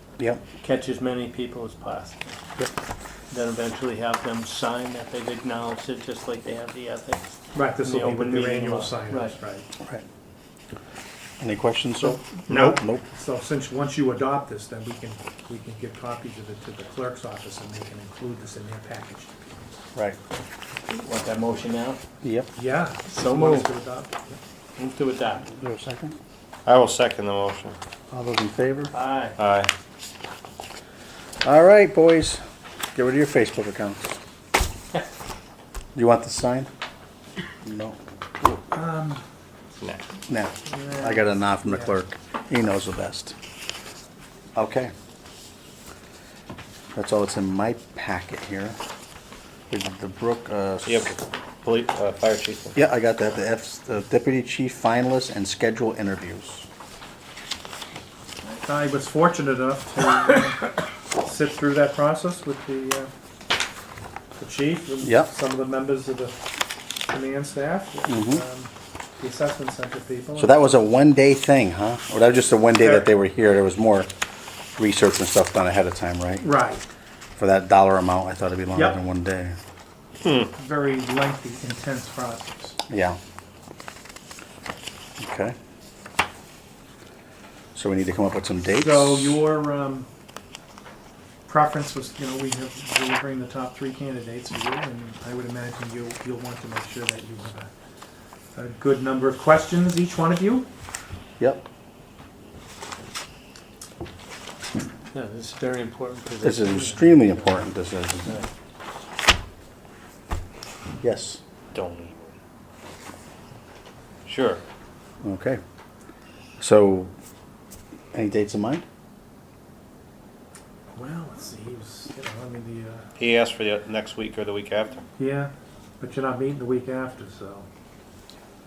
Yep, catch as many people as possible. Yep. Then eventually have them sign that they've acknowledged it, just like they have the ethics. Right, this The will be with open their meeting annual law. sign-offs, right. right. Any questions, sir? Nope. Nope, So since, once you adopt this, then we can, we can give copies of it to the clerk's office and they can include this in their package. right, Want that motion now? yep. Yeah. So You want us moved. to adopt? Move to adopt. Is there a second? I will second the motion. All those in favor? Aye. Aye. All right, boys, get rid of your Facebook accounts. You want this signed? No, Next. no, I got a nod from the clerk, he knows the best. Okay. That's all that's in my packet here. Is the Brook, uh. Yep. Police, uh, fire chief. Yeah, I got that, the F's, the deputy chief finalists and schedule interviews. I was fortunate enough to uh, sit through that process with the, uh, the chief and Yep. some of the members of the command staff, and, Mhm. um, the assessment center people. So that was a one-day thing, huh? Or that was just the one day that they were here, there was more research and stuff done ahead of time, right? Right, For that dollar amount, I thought it'd be longer Yep. than one day. very lengthy, intense process. Yeah. Okay. So we need to come up with some dates? So your um, preference was, you know, we have delivering the top three candidates for you, and I would imagine you, you'll want to make sure that you have a, a good number of questions, each one of you. Yep, Yeah, this is a very important position. this is extremely important, this is. Yes, Don't even. Sure. okay. So, any dates in mind? Well, let's see, he was, you know, I mean, the, uh, He asked for the next week or the week after. yeah, but you're not meeting the week after, so.